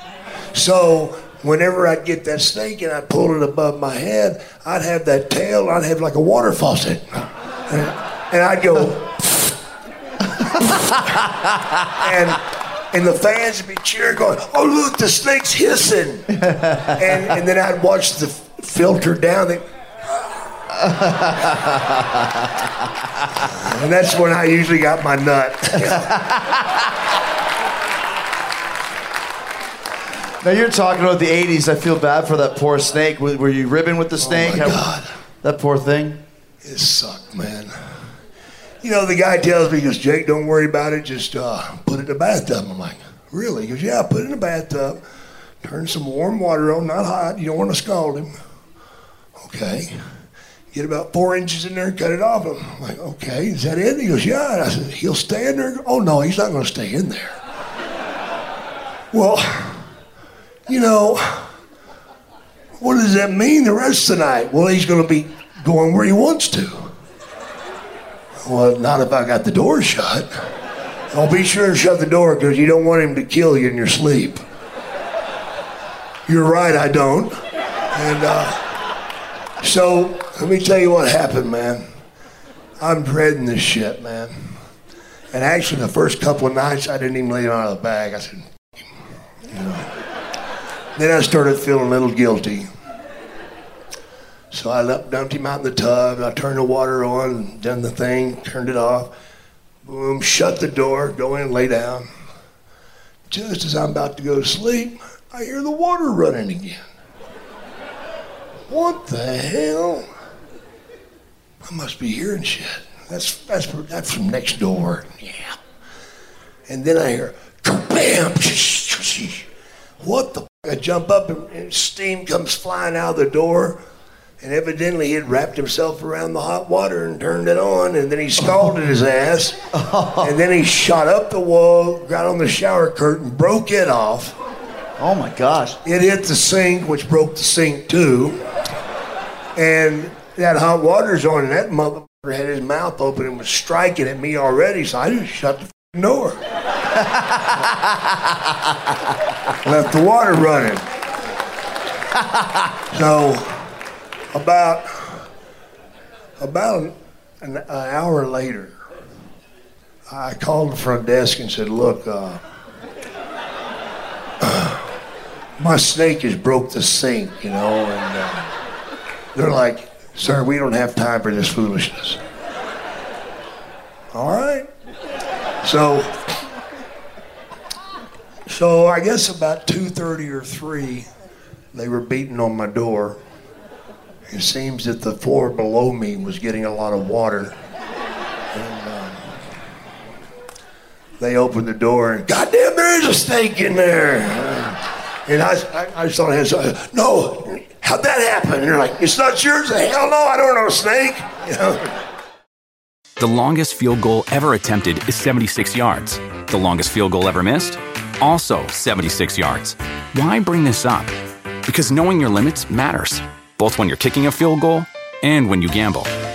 So whenever I'd get that snake and I'd pull it above my head, I'd have that tail, I'd have like a water faucet. And, and I'd go, and and the fans would be cheering, going, "Oh look, the snake's hissing!" and and then I'd watch the filter down. They, and that's when I usually got my nut. Now you're talking about the '80s. I feel bad for that poor snake. Were you ribbing with the oh, snake? Oh my How- That poor thing. It sucked, man. You know, the guy tells me, he goes, Jake, don't worry about it. Just uh, put it in the bathtub. I'm like, really? He goes, yeah, put it in the bathtub. Turn some warm water on, not hot. You don't want to scald him. Okay. Get about four inches in there and cut it off. I'm like, okay, is that it? He goes, yeah. And I said, he'll stay in there? Oh, no, he's not going to stay in there. well, you know, what does that mean the rest of the night? Well, he's going to be going where he wants to. Well, not if I got the door shut. I'll be sure and shut the door because you don't want him to kill you in your sleep. You're right, I don't. And uh, so, let me tell you what happened, man. I'm dreading this shit, man. And actually, the first couple of nights, I didn't even lay him out of the bag. I said, you know. Then I started feeling a little guilty. So I left, dumped him out in the tub. I turned the water on, done the thing, turned it off. Boom, shut the door, go in, lay down. Just as I'm about to go to sleep, I hear the water running again. What the hell? I must be hearing shit. That's that's that's from next door. Yeah. And then I hear, bam! What the? I jump up and, and steam comes flying out of the door. And evidently he had wrapped himself around the hot water and turned it on, and then he scalded oh. his ass. And then he shot up the wall, got on the shower curtain, broke it off. Oh my gosh. It hit the sink, which broke the sink too. And that hot water's on, and that motherfucker had his mouth open and was striking at me already, so I just shut the f***ing door. Left the water running. So, about about an, an hour later, I called the front desk and said, "Look, uh, my snake has broke the sink, you know." And uh, they're like, "Sir, we don't have time for this foolishness." All right. So, so I guess about two thirty or three, they were beating on my door. It seems that the floor below me was getting a lot of water. And um, they opened the door and, goddamn, there is a snake in there. And I, I, I thought, I no, how'd that happen? And they're like, it's not yours? Hell no, I don't know a snake. The longest field goal ever attempted is 76 yards. The longest field goal ever missed? Also 76 yards. Why bring this up? Because knowing your limits matters, both when you're kicking a field goal and when you gamble.